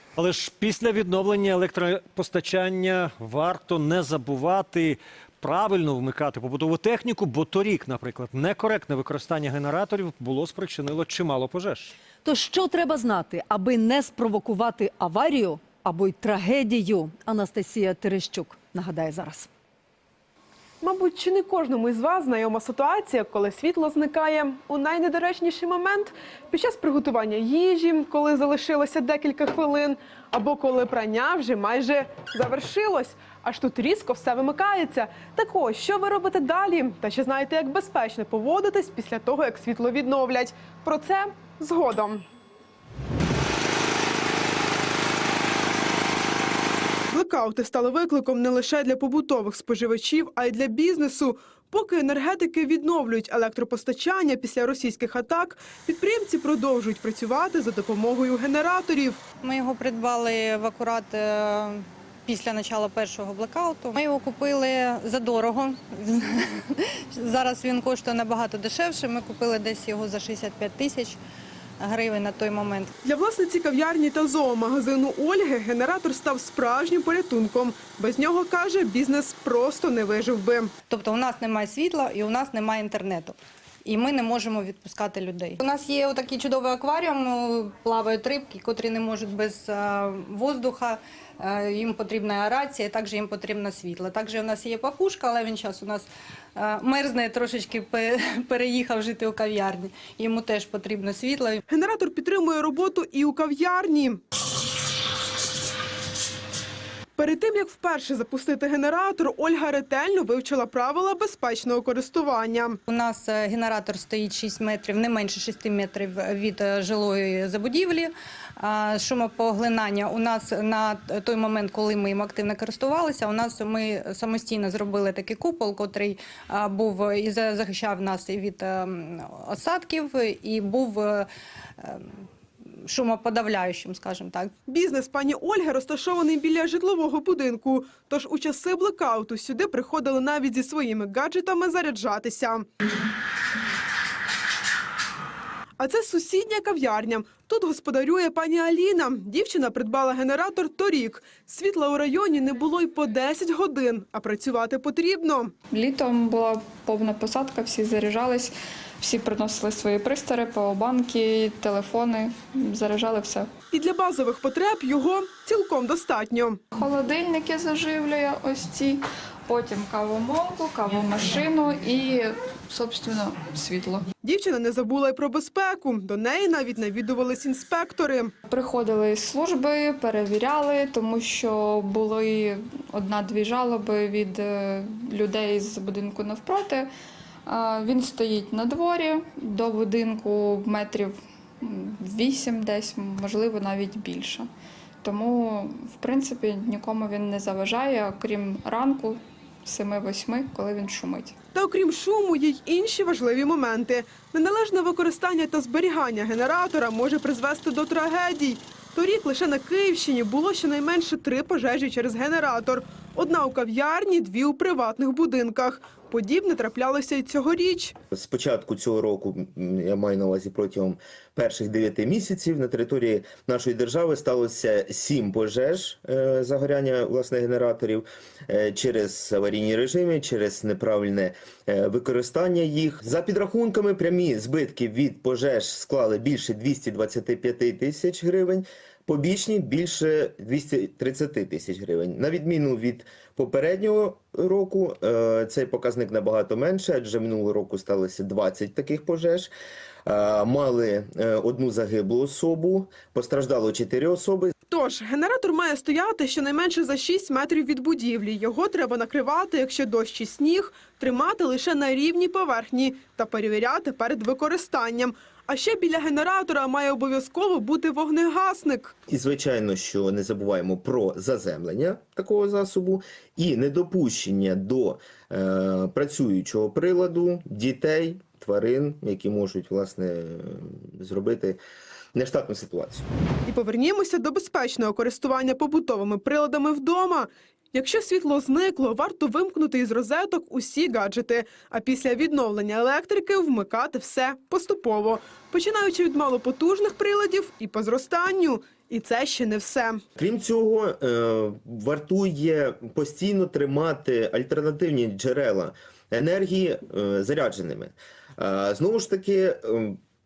Але ж після відновлення електропостачання варто не забувати правильно вмикати побутову техніку, бо торік, наприклад, некоректне використання генераторів було спричинило чимало пожеж. То що треба знати, аби не спровокувати аварію або й трагедію? Анастасія Терещук нагадає зараз. Мабуть, чи не кожному із вас знайома ситуація, коли світло зникає у найнедоречніший момент під час приготування їжі, коли залишилося декілька хвилин, або коли прання вже майже завершилось. Аж тут різко все вимикається. Так ось, що ви робите далі? Та чи знаєте, як безпечно поводитись після того, як світло відновлять? Про це згодом. Блекаути стали викликом не лише для побутових споживачів, а й для бізнесу. Поки енергетики відновлюють електропостачання після російських атак, підприємці продовжують працювати за допомогою генераторів. Ми його придбали в акурат е, після початку першого блекауту. Ми його купили за дорого. Зараз він коштує набагато дешевше. Ми купили десь його за 65 тисяч гривень на той момент. Для власниці кав'ярні та зоомагазину Ольги генератор став справжнім порятунком. Без нього каже, бізнес просто не вижив би. Тобто у нас немає світла і у нас немає інтернету. І ми не можемо відпускати людей. У нас є такий чудовий акваріум, ну, плавають рибки, котрі не можуть без е, воздуха. Е, Їм потрібна аерація, також їм потрібно світло. Також у нас є папушка, але він час у нас е, мерзне, трошечки переїхав жити у кав'ярні. Йому теж потрібно світло. Генератор підтримує роботу і у кав'ярні. Перед тим як вперше запустити генератор, Ольга ретельно вивчила правила безпечного користування. У нас е, генератор стоїть 6 метрів, не менше 6 метрів від е, жилої забудівлі. Шумопоглинання у нас на той момент, коли ми їм активно користувалися, у нас ми самостійно зробили такий купол, котрий був і за- захищав нас від ем, осадків, і був е, ем, шумоподавляючим, скажімо так. Бізнес пані Ольги розташований біля житлового будинку. Тож у часи блекауту сюди приходили навіть зі своїми гаджетами заряджатися. А це сусідня кав'ярня. Тут господарює пані Аліна. Дівчина придбала генератор торік. Світла у районі не було й по 10 годин, а працювати потрібно. Літом була повна посадка, всі заряджались, всі приносили свої пристрої, пауербанки, телефони, заряджали все. І для базових потреб його цілком достатньо. Холодильники заживлює ось ці, потім кавомолку, кавомашину і, собственно, світло. Дівчина не забула й про безпеку. До неї навіть навідувались інспектори. Приходили з служби, перевіряли, тому що були одна-дві жалоби від е, людей з будинку навпроти. Він стоїть на дворі до будинку метрів вісім, десь, можливо, навіть більше. Тому, в принципі, нікому він не заважає, окрім ранку, 7-8, коли він шумить. Та окрім шуму, є й інші важливі моменти. Неналежне використання та зберігання генератора може призвести до трагедій. Торік лише на Київщині було щонайменше три пожежі через генератор. Одна у кав'ярні, дві у приватних будинках. Подібне траплялося й цьогоріч. З початку цього року, я маю на увазі протягом перших 9 місяців, на території нашої держави сталося 7 пожеж е, загоряння власне генераторів е, через аварійні режими, через неправильне е, використання їх. За підрахунками, прямі збитки від пожеж склали більше 225 тисяч гривень. Побічні більше 230 тисяч гривень. На відміну від попереднього року, е, цей показник набагато менше, адже минулого року сталося 20 таких пожеж. Е, Мали е, одну загиблу особу, постраждало 4 особи. Тож генератор має стояти щонайменше за 6 метрів від будівлі. Його треба накривати, якщо дощ і сніг, тримати лише на рівній поверхні та перевіряти перед використанням. А ще біля генератора має обов'язково бути вогнегасник. І звичайно, що не забуваємо про заземлення такого засобу і недопущення до е, працюючого приладу дітей, тварин, які можуть власне зробити нештатну ситуацію. І повернімося до безпечного користування побутовими приладами вдома. Якщо світло зникло, варто вимкнути із розеток усі гаджети, а після відновлення електрики вмикати все поступово, починаючи від малопотужних приладів і по зростанню. І це ще не все. Крім цього, е, вартує постійно тримати альтернативні джерела енергії е, зарядженими. Е, Знову ж таки, е,